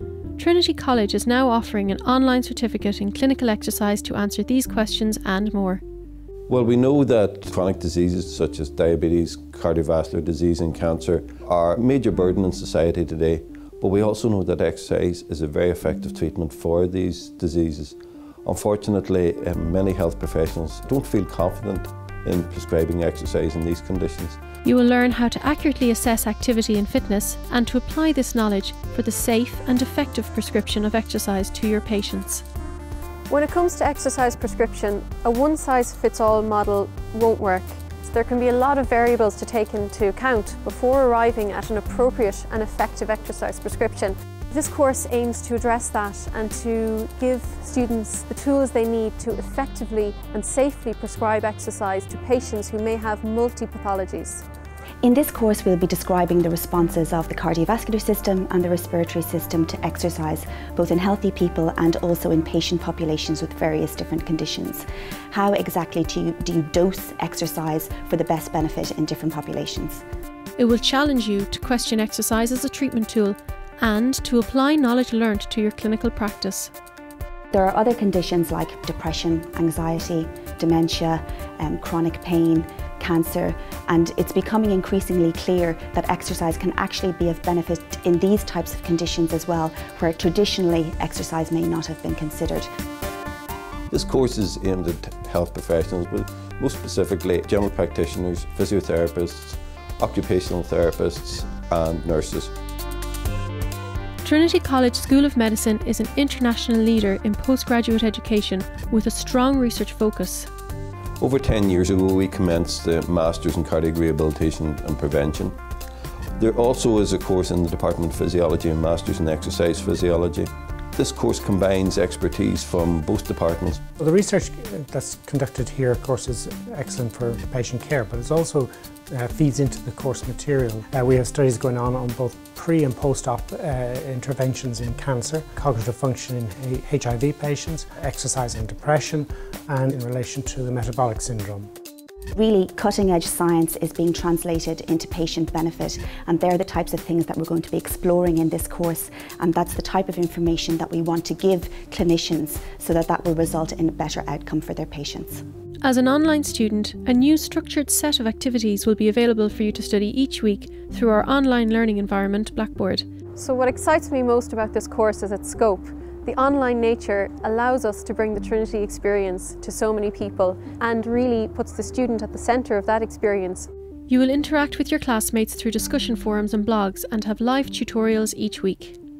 Trinity College is now offering an online certificate in clinical exercise to answer these questions and more. Well, we know that chronic diseases such as diabetes, cardiovascular disease, and cancer are a major burden in society today. But we also know that exercise is a very effective treatment for these diseases. Unfortunately, um, many health professionals don't feel confident in prescribing exercise in these conditions. You will learn how to accurately assess activity and fitness and to apply this knowledge for the safe and effective prescription of exercise to your patients. When it comes to exercise prescription, a one-size-fits-all model won't work. So there can be a lot of variables to take into account before arriving at an appropriate and effective exercise prescription. This course aims to address that and to give students the tools they need to effectively and safely prescribe exercise to patients who may have multi-pathologies. In this course we'll be describing the responses of the cardiovascular system and the respiratory system to exercise, both in healthy people and also in patient populations with various different conditions. How exactly do you, do you dose exercise for the best benefit in different populations? It will challenge you to question exercise as a treatment tool and to apply knowledge learned to your clinical practice. There are other conditions like depression, anxiety, dementia, um, chronic pain, cancer, and it's becoming increasingly clear that exercise can actually be of benefit in these types of conditions as well, where traditionally exercise may not have been considered. This course is aimed at health professionals, but most specifically general practitioners, physiotherapists, occupational therapists and nurses. Trinity College School of Medicine is an international leader in postgraduate education with a strong research focus. Over 10 years ago we commenced the Masters in Cardiac Rehabilitation and Prevention. There also is a course in the Department of Physiology and Masters in Exercise Physiology. This course combines expertise from both departments. Well, the research that's conducted here, of course, is excellent for patient care, but it also uh, feeds into the course material. Uh, we have studies going on on both pre and post-op uh, interventions in cancer, cognitive function in HIV patients, exercise and depression, and in relation to the metabolic syndrome. Really cutting edge science is being translated into patient benefit and they're the types of things that we're going to be exploring in this course and that's the type of information that we want to give clinicians so that that will result in a better outcome for their patients. As an online student, a new structured set of activities will be available for you to study each week through our online learning environment, Blackboard. So what excites me most about this course is its scope. The online nature allows us to bring the Trinity experience to so many people and really puts the student at the centre of that experience. You will interact with your classmates through discussion forums and blogs and have live tutorials each week.